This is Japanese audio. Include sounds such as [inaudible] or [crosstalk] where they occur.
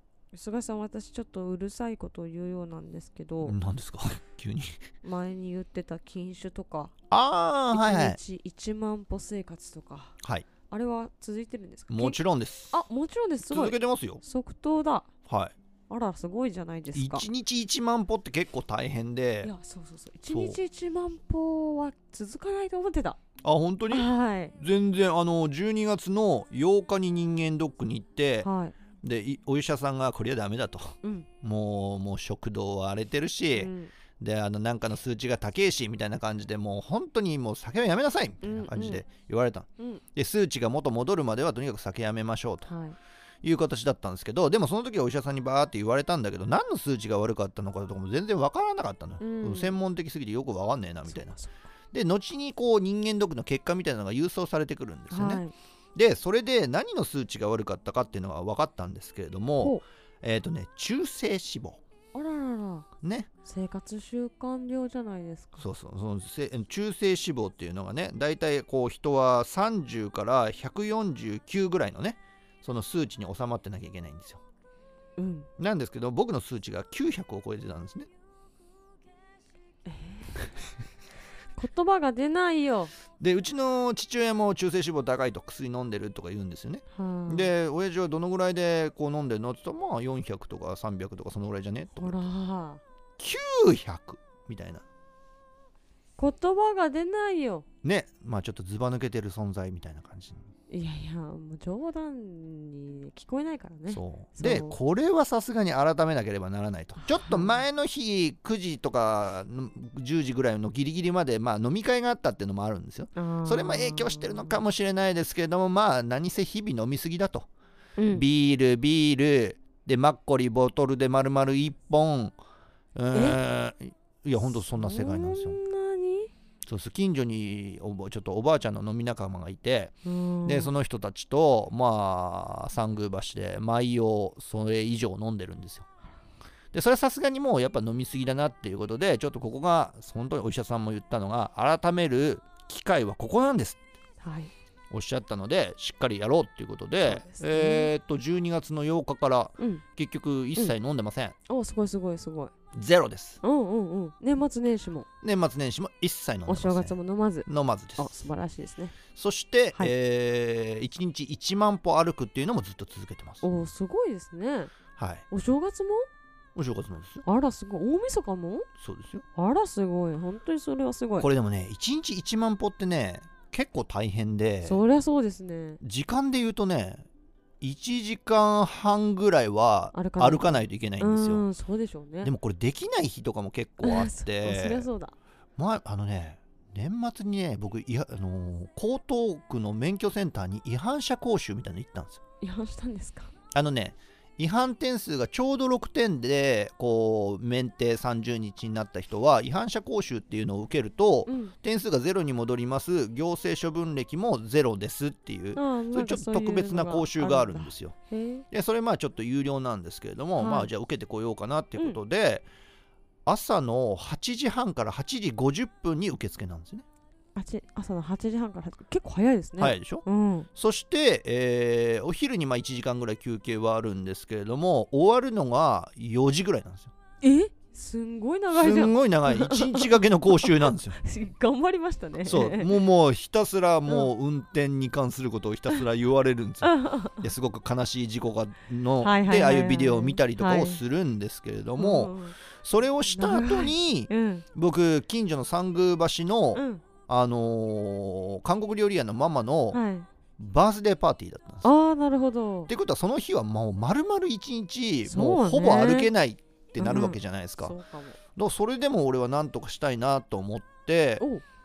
菅井さん私ちょっとうるさいことを言うようなんですけど、何です [laughs] か急に。前に言ってた禁酒とかああはいは1い。日1万歩生活とか、はいあれは続いてるんですかもきちろんです。あもちろんですすご続いけてますよ。即答だはあらすごいじゃないでい。すか一日一万歩って結構大変いで。やそうそうそうそう1日1万歩は続かないと思ってたあ本当にはい全然あの12月の8日に人間ドックに行ってはいでいお医者さんがこれはダメだとうん、もうもう食道は荒れてるし、うんであのなんかの数値が高えしみたいな感じでもう本当にもう酒はやめなさいみたいな感じうんで言われたのうんで数値が元戻るまではとにかく酒やめましょうとはいいう形だったんですけどでもその時はお医者さんにバーって言われたんだけど何の数値が悪かったのかとかも全然わからなかったのよ、うん専門的すぎてよくわかんねえなみたいなそうで後にこう人間ドックの結果みたいなのが郵送されてくるんですよね、はいでそれで何の数値が悪かったかっていうのが分かったんですけれどほうもえっ、とね中性脂肪あらららね生活習慣病じゃないですか。そうそうそのせ中性脂肪っていうのがねだいたいこう人は30から149ぐらいのねその数値に収まってなきゃいけないんですようん。なんですけど僕の数値が900を超えてたんですね言葉が出ないよ。でうちの父親も中性脂肪高いと薬飲んでるとか言うんですよね、はあ、で親父はどのぐらいでこう飲んでるのって言ったらまあ400とか300とかそのぐらいじゃねとほら。 900みたいな言葉が出ないよねまあちょっとずば抜けてる存在みたいな感じ、いやいやもう冗談に聞こえないからねそうそうでこれはさすがに改めなければならないとちょっと前の日9時とかの10時ぐらいのギリギリまで、まあ、飲み会があったっていうのもあるんですよそれも影響してるのかもしれないですけれどもまあ何せ日々飲みすぎだと、うんビールビールでマッコリボトルで丸々1本うーんいやほんとそんな世界なんですよそんなにそうです近所におぼちょっとおばあちゃんの飲み仲間がいて、うんでその人たちとまあ三宮橋で毎をそれ以上飲んでるんですよでそれはさすがにもうやっぱ飲みすぎだなっていうことでちょっとここが本当にお医者さんも言ったのが改める機会はここなんですはいおっしゃったのでしっかりやろうっていうことでそうですねえーっと12月の8日からうん結局一切飲んでません、おすごいすごいすごいゼロですうんうんうん年末年始も年末年始も一切飲んでおませ正ん月も飲まず飲まずですあ素晴らしいですねそして、はいえ1日1万歩歩くっていうのもずっと続けてます。おすごいですねはい。お正月もお正月なんですよ。あらすごい大晦日もそうですよ。あらすごい本当にそれはすごいこれでもね、1日1万歩ってね、結構大変で、そりゃそうですね時間で言うとね、1時間半ぐらいは歩かない歩かないといけないうんですよ。んそうでしょうねでもこれできない日とかも結構あっ [laughs] そそりてゃ、そうだ前あのね、年末にね、僕、いやあのー江東区の免許センターに違反者講習みたいなの行ったんですよ違反したんですかあのね、違反点数がちょうど6点で、こう、免停30日になった人は、違反者講習っていうのを受けるとう、ん点数がゼロに戻ります、行政処分歴もゼロですっていう、ああそういなうんちょかっそとういう特別な講習があるんですすよ。へえで、それまあちょっと有料なんですけれども、はいまあじゃあ受けてこようかなっていうことで、朝の8時半から8時50分に受付なんですね。あち朝の8時半から結構早いですね早いでしょうんそして、えーお昼にまあ1時間ぐらい休憩はあるんですけれども終わるのが4時ぐらいなんですよえすんごい長いじすゃんんごい [laughs] 長い1日がけの講習なんですよ頑張りましたね [laughs] そうもうもうひたすらもう運転に関することをひたすら言われるんですよいやすごく悲しい事故がのはいはいはいはいでああいうビデオを見たりとかをするんですけれども、それをした後にうんうん僕近所の三宮橋の、うんあのー韓国料理屋のママのはいバースデーパーティーだったんですよああなるほどってことはその日はもう丸々一日そうねもうほぼ歩けないってなるわけじゃないですか,、そうかもそれでも俺は何とかしたいなと思っておう